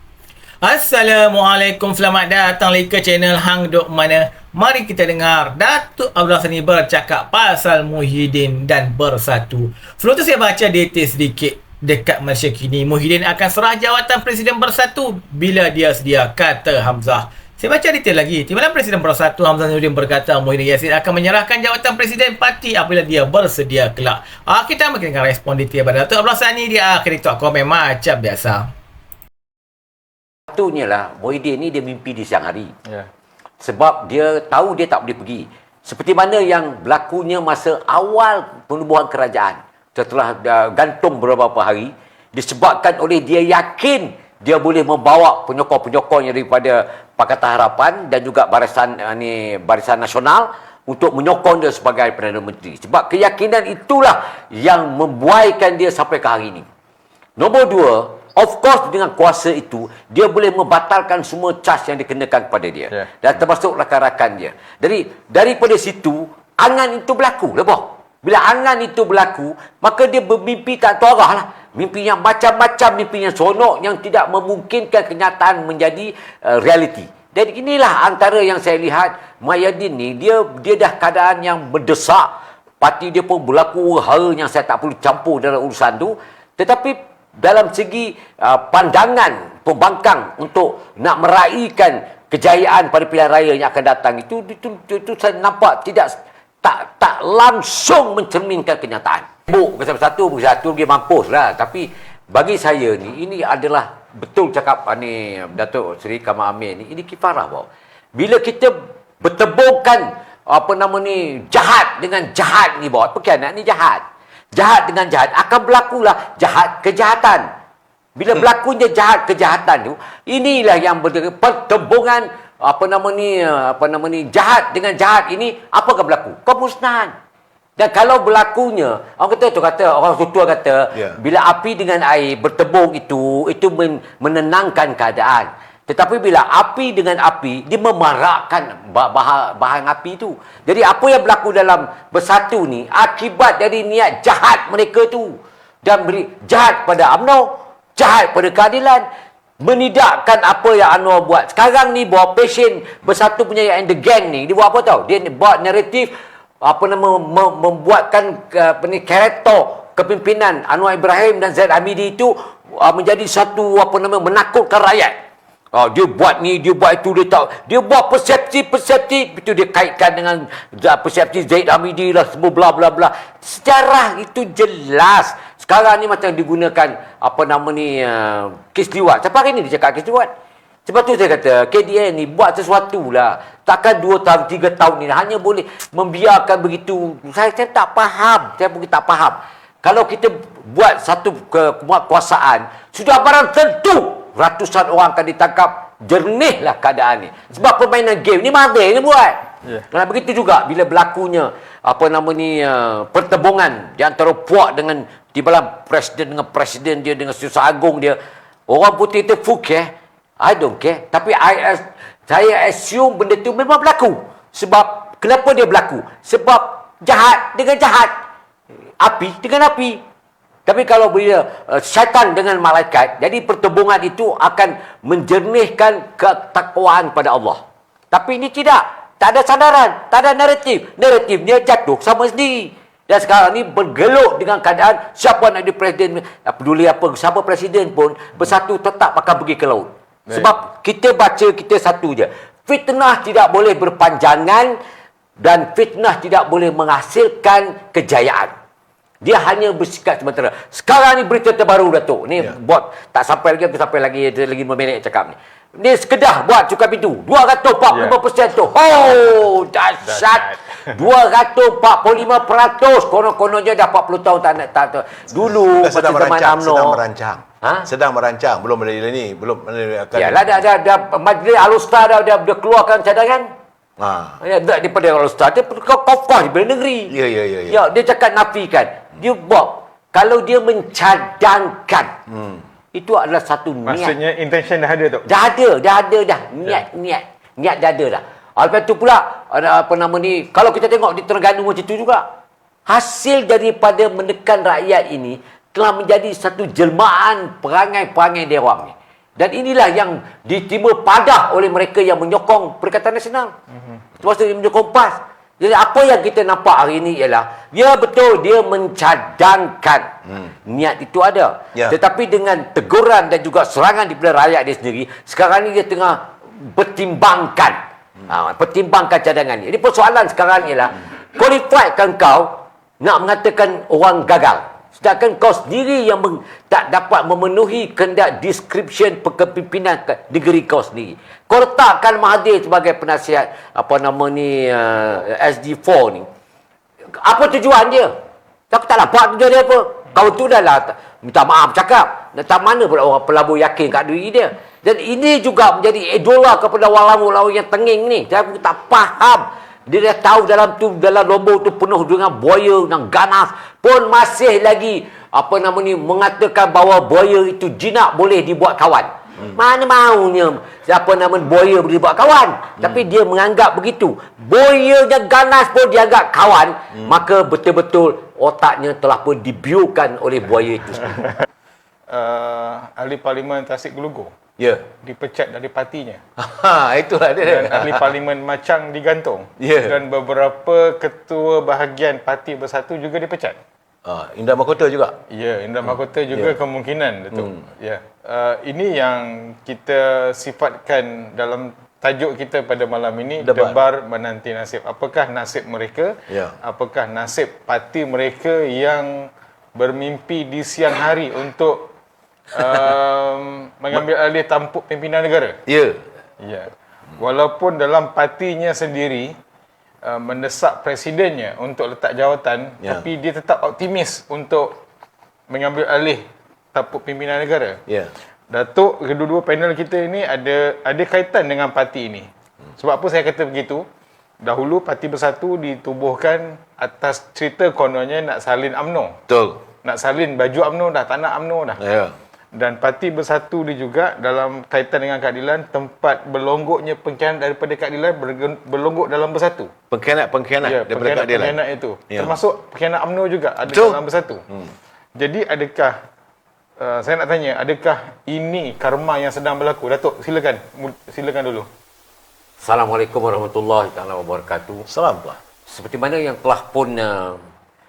Assalamualaikum. Selamat datang lagi ke channel Hang Dok Mana. Mari kita dengar Datuk Abdullah Sani bercakap pasal Muhyiddin dan Bersatu. Sebelum tu saya baca detail sedikit Dekat Malaysia kini. Muhyiddin akan serah jawatan Presiden Bersatu Bila dia sedia Kata Hamzah Saya baca detail lagi Timbalan Presiden Bersatu Hamzah Nuruddin berkata Muhyiddin Yassin akan menyerahkan jawatan Presiden Parti Apabila dia bersedia kelak ah, Kita makin dengar respon detail pada Datuk Abdullah Sani Dia akhiri talk komen macam biasa Satunya lah Muhyiddin ni dia mimpi di siang hari. Ya. Sebab dia tahu dia tak boleh pergi. Seperti mana yang berlakunya masa awal penubuhan kerajaan. Setelah uh, gantung beberapa hari. Disebabkan oleh dia yakin dia boleh membawa penyokong-penyokongnya daripada Pakatan Harapan dan juga Barisan uh, ni Barisan Nasional untuk menyokong dia sebagai Perdana Menteri. Sebab keyakinan itulah yang membuaikan dia sampai ke hari ini. Nombor dua, of course dengan kuasa itu, dia boleh membatalkan semua cas yang dikenakan kepada dia. Ya. Dan termasuk rakan-rakan dia. Dari daripada situ, angan itu berlaku. Lepas. Bila angan itu berlaku, maka dia bermimpi tak tahu arah lah. Mimpi yang macam-macam, mimpi yang sonok yang tidak memungkinkan kenyataan menjadi uh, realiti. Dan inilah antara yang saya lihat Mayadin ni dia dia dah keadaan yang mendesak. Parti dia pun berlaku hal yang saya tak perlu campur dalam urusan tu. Tetapi dalam segi uh, pandangan pembangkang untuk nak meraihkan kejayaan pada pilihan raya yang akan datang itu itu, itu, itu saya nampak tidak tak tak langsung mencerminkan kenyataan. Bu pasal satu bukan satu dia mampus lah tapi bagi saya ni ini adalah betul cakap ah, ni Datuk Seri Kamal Amir ni ini kifarah bau. Bila kita bertebungkan apa nama ni jahat dengan jahat ni bau. Perkianat ni jahat jahat dengan jahat akan berlakulah jahat kejahatan. Bila Hmm. berlakunya jahat kejahatan tu, inilah yang ber- pertembungan apa nama ni apa nama ni jahat dengan jahat ini apa akan berlaku? Pemusnahan. Dan kalau berlakunya, orang kata tu kata orang tua kata Ya. bila api dengan air bertembung itu itu men- menenangkan keadaan. Tetapi bila api dengan api dia memarakkan bah- bahan, bahan api itu. Jadi apa yang berlaku dalam bersatu ni akibat dari niat jahat mereka tu dan beri jahat pada UMNO, jahat pada keadilan, menidakkan apa yang Anwar buat. Sekarang ni bawa passion bersatu punya yang the gang ni, dia buat apa tau? Dia buat naratif apa nama mem- membuatkan apa ni karakter kepimpinan Anwar Ibrahim dan Zaid Hamidi itu uh, menjadi satu apa nama menakutkan rakyat. Oh, dia buat ni, dia buat itu, dia tak. Dia buat persepsi-persepsi, itu dia kaitkan dengan uh, persepsi Zaid Hamidi lah, semua bla bla bla. Sejarah itu jelas. Sekarang ni macam digunakan apa nama ni uh, kes liwat. Siapa hari ni dia cakap kes liwat? Sebab tu saya kata, KDN ni buat sesuatu lah. Takkan dua tahun, tiga tahun ni hanya boleh membiarkan begitu. Saya, saya tak faham. Saya pun tak faham. Kalau kita buat satu ke, kekuasaan, sudah barang tentu ratusan orang akan ditangkap. Jernihlah keadaan ni. Sebab permainan game ni mati ni buat. Ya. Dan begitu juga bila berlakunya apa nama ni uh, pertembungan di antara puak dengan di dalam presiden dengan presiden dia dengan susah agung dia. Orang putih tu fuck eh. I don't care. Tapi I, as- saya assume benda tu memang berlaku. Sebab, kenapa dia berlaku? Sebab jahat dengan jahat. Api dengan api. Tapi kalau bila uh, syaitan dengan malaikat, jadi pertembungan itu akan menjernihkan ketakwaan pada Allah. Tapi ini tidak. Tak ada sandaran, tak ada naratif. Naratifnya jatuh sama sendiri. Dan sekarang ni bergeluk dengan keadaan siapa nak jadi presiden, tak peduli apa, siapa presiden pun bersatu tetap akan pergi ke laut. Sebab kita baca kita satu je. Fitnah tidak boleh berpanjangan dan fitnah tidak boleh menghasilkan kejayaan. Dia hanya bersikap sementara. Sekarang ni berita terbaru Datuk. Ni Ya. buat tak sampai lagi aku sampai lagi ada lagi 5 minit cakap ni. Ni sekedah buat cukai pintu. 245% tu. Oh, dahsyat. 245%. Konon-kononnya dah 40 tahun tak nak tak, tak. Dulu sedang masa zaman merancang, UMNO. sedang merancang. Ha? Sedang merancang, belum ada ni, belum ada akan. Ya lah dah dah dah majlis Alustar dah dah, dah keluarkan cadangan. Ha. Ya, daripada Alustar dia kau kokoh di negeri. Ya, ya, ya, ya. Ya, dia cakap nafikan. Dia buat kalau dia mencadangkan. Hmm. Itu adalah satu niat. Maksudnya intention dah ada tu. Dah ada, dah ada dah. Niat, niat. Niat dah ada dah. Ah, Lepas tu pula, apa nama ni, kalau kita tengok di Terengganu macam tu juga. hasil daripada menekan rakyat ini telah menjadi satu jelmaan perangai-perangai dewan ni. Dan inilah yang diterima padah oleh mereka yang menyokong Perikatan Nasional. Mm-hmm. Termasuk yang menyokong PAS. Jadi apa yang kita nampak hari ini ialah dia betul dia mencadangkan hmm. niat itu ada. Ya. Tetapi dengan teguran dan juga serangan daripada rakyat dia sendiri, sekarang ni dia tengah pertimbangkan. Hmm. Ha, pertimbangkan cadangan ni. Jadi persoalan sekarang ialah hmm. qualified kan kau nak mengatakan orang gagal. Sedangkan kau sendiri yang meng, tak dapat memenuhi kendak description kepimpinan ke- negeri kau sendiri. Kau letakkan Mahathir sebagai penasihat apa nama ni uh, SD4 ni. Apa tujuan dia? Aku tak nampak tujuan dia apa. Kau tu dah lah minta maaf cakap. Tak mana pula orang pelabur yakin kat diri dia. Dan ini juga menjadi idola kepada lawa yang tenging ni. Saya pun tak faham. Dia dah tahu dalam tu dalam lombok tu penuh dengan buaya dan ganas pun masih lagi apa nama ni mengatakan bahawa buaya itu jinak boleh dibuat kawan. Hmm. Mana maunya siapa nama buaya boleh dibuat kawan. Hmm. Tapi dia menganggap begitu. Buayanya ganas pun dianggap kawan, hmm. maka betul-betul otaknya telah pun dibiurkan oleh buaya itu. sendiri. uh, ahli parlimen Tasik Gelugur Ya. dipecat dari partinya Ha, itulah dia. dan ahli parlimen Macang digantung Ya. dan beberapa ketua bahagian parti bersatu juga dipecat. Ha, Indah Mahkota juga. Ya, Indra Mahkota juga Ya. kemungkinan betul. Ya. Uh, ini yang kita sifatkan dalam tajuk kita pada malam ini Debat. debar menanti nasib. Apakah nasib mereka? Ya. Apakah nasib parti mereka yang bermimpi di siang hari untuk um, mengambil alih tampuk pimpinan negara? Ya. Ya. Walaupun dalam partinya sendiri uh, mendesak presidennya untuk letak jawatan, Ya. tapi dia tetap optimis untuk mengambil alih tampuk pimpinan negara. Ya. Datuk kedua-dua panel kita ini ada ada kaitan dengan parti ini. Sebab apa saya kata begitu? Dahulu Parti Bersatu ditubuhkan atas cerita kononnya nak salin UMNO. Betul. Nak salin baju UMNO dah, tak nak UMNO dah. Ya. Dan Parti Bersatu dia juga dalam kaitan dengan keadilan tempat berlonggoknya pengkhianat daripada keadilan berlonggok dalam bersatu. Pengkhianat-pengkhianat Ya, daripada pengkhianat, keadilan. pengkhianat itu. Ya. Termasuk pengkhianat UMNO juga ada Betul. dalam bersatu. Hmm. Jadi adakah uh, saya nak tanya, adakah ini karma yang sedang berlaku? Datuk, silakan. Silakan dulu. Assalamualaikum warahmatullahi taala wabarakatuh. Salam pula. Seperti mana yang telah pun uh,